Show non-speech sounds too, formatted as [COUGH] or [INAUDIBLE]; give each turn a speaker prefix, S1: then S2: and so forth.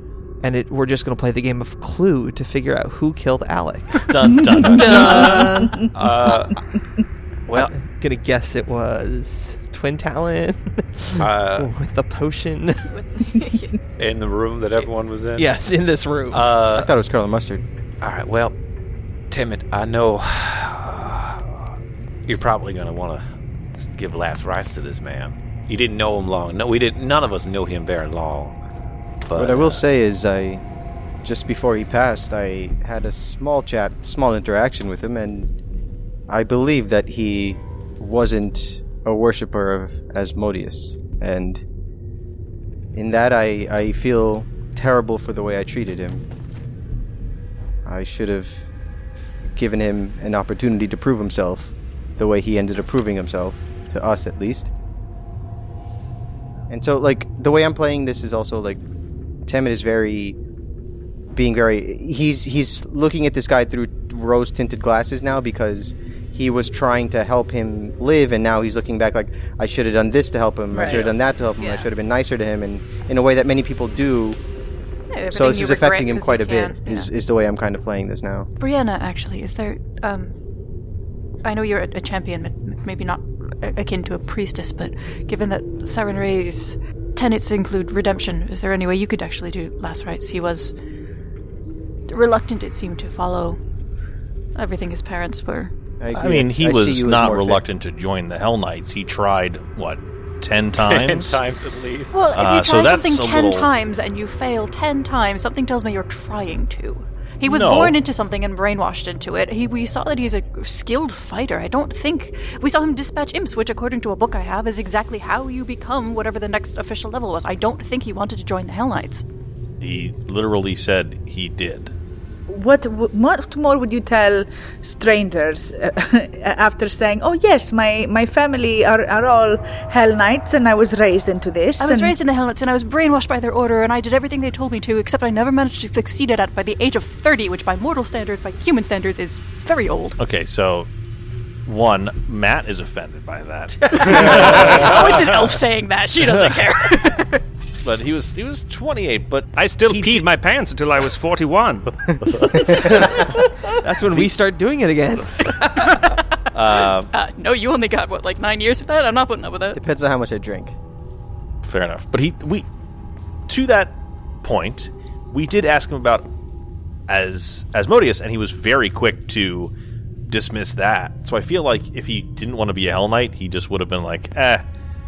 S1: and it, we're just gonna play the game of Clue to figure out who killed Alec.
S2: Dun dun dun. dun.
S1: [LAUGHS]
S2: uh, well,
S1: gonna guess it was Twin Talon
S2: uh,
S1: [LAUGHS] with the potion.
S2: in the room that everyone was in.
S1: yes, in this room.
S2: Uh,
S3: I thought it was Colonel Mustard.
S2: All right. Well, Timid, I know [SIGHS] you're probably gonna want to give last rites to this man. You didn't know him long. No, we didn't. None of us knew him very long. But
S3: What I will
S2: uh,
S3: say is, I just before he passed, I had a small chat, small interaction with him, and I believe that he wasn't a worshiper of Asmodeus, and in that, I I feel terrible for the way I treated him. I should have given him an opportunity to prove himself, the way he ended up proving himself to us, at least. And so, like the way I'm playing this is also like Temid is very being very he's he's looking at this guy through rose tinted glasses now because he was trying to help him live and now he's looking back like I should have done this to help him I
S4: Right.
S3: should have done that to help him I
S5: Yeah.
S3: should have been nicer to him and in a way that many people do so this is affecting him quite a bit is, is the way I'm kind of playing this now
S5: Brianna, actually, is there? Um, I know you're a, a champion, but m- maybe not a- akin to a priestess. But given that Siren Ray's tenets include redemption, is there any way you could actually do last rites? He was reluctant, it seemed, to follow everything his parents were.
S3: agree
S6: I mean,
S3: with-
S6: he
S3: I see
S6: was
S3: you as
S6: not
S3: more fit.
S6: reluctant to join the Hell Knights. He tried what ten times.
S2: times at least.
S5: Well, if
S6: Uh,
S5: you
S6: so
S5: try
S6: that's
S5: something
S6: a
S5: ten
S6: little-
S5: times and you fail ten times, something tells me you're trying to. He was
S6: No.
S5: born into something and brainwashed into it. He, we saw that he's a skilled fighter. I don't think we saw him dispatch imps, which, according to a book I have, is exactly how you become whatever the next official level was. I don't think he wanted to join the Hell Knights.
S6: He literally said he did.
S4: what w- what more would you tell strangers uh, [LAUGHS] after saying, "Oh yes, my my family are, are all Hell Knights, and I was raised into this."
S5: I was
S4: and-
S5: raised in the Hellets and I was brainwashed by their order and I did everything they told me to, except I never managed to succeed at it by the age of 30, which by mortal standards, by human standards, is very
S6: [LAUGHS]
S5: old.
S6: Okay, so one, Matt is offended by that.
S5: [LAUGHS] oh, it's an elf saying that. She doesn't care. [LAUGHS]
S6: but he was he was 28, but
S7: I still peed my pants until I
S3: [LAUGHS]
S7: was 41.
S1: That's when we start doing it again.
S5: Uh, [LAUGHS] no, you only got, what, like nine years of that? I'm not putting up with it.
S3: Depends on how much I drink.
S6: fair enough. But he we to that point, we did ask him about as Asmodeus and he was very quick to dismiss that. So I feel like if he didn't want to be a Hell Knight, he just would have been like, "Eh,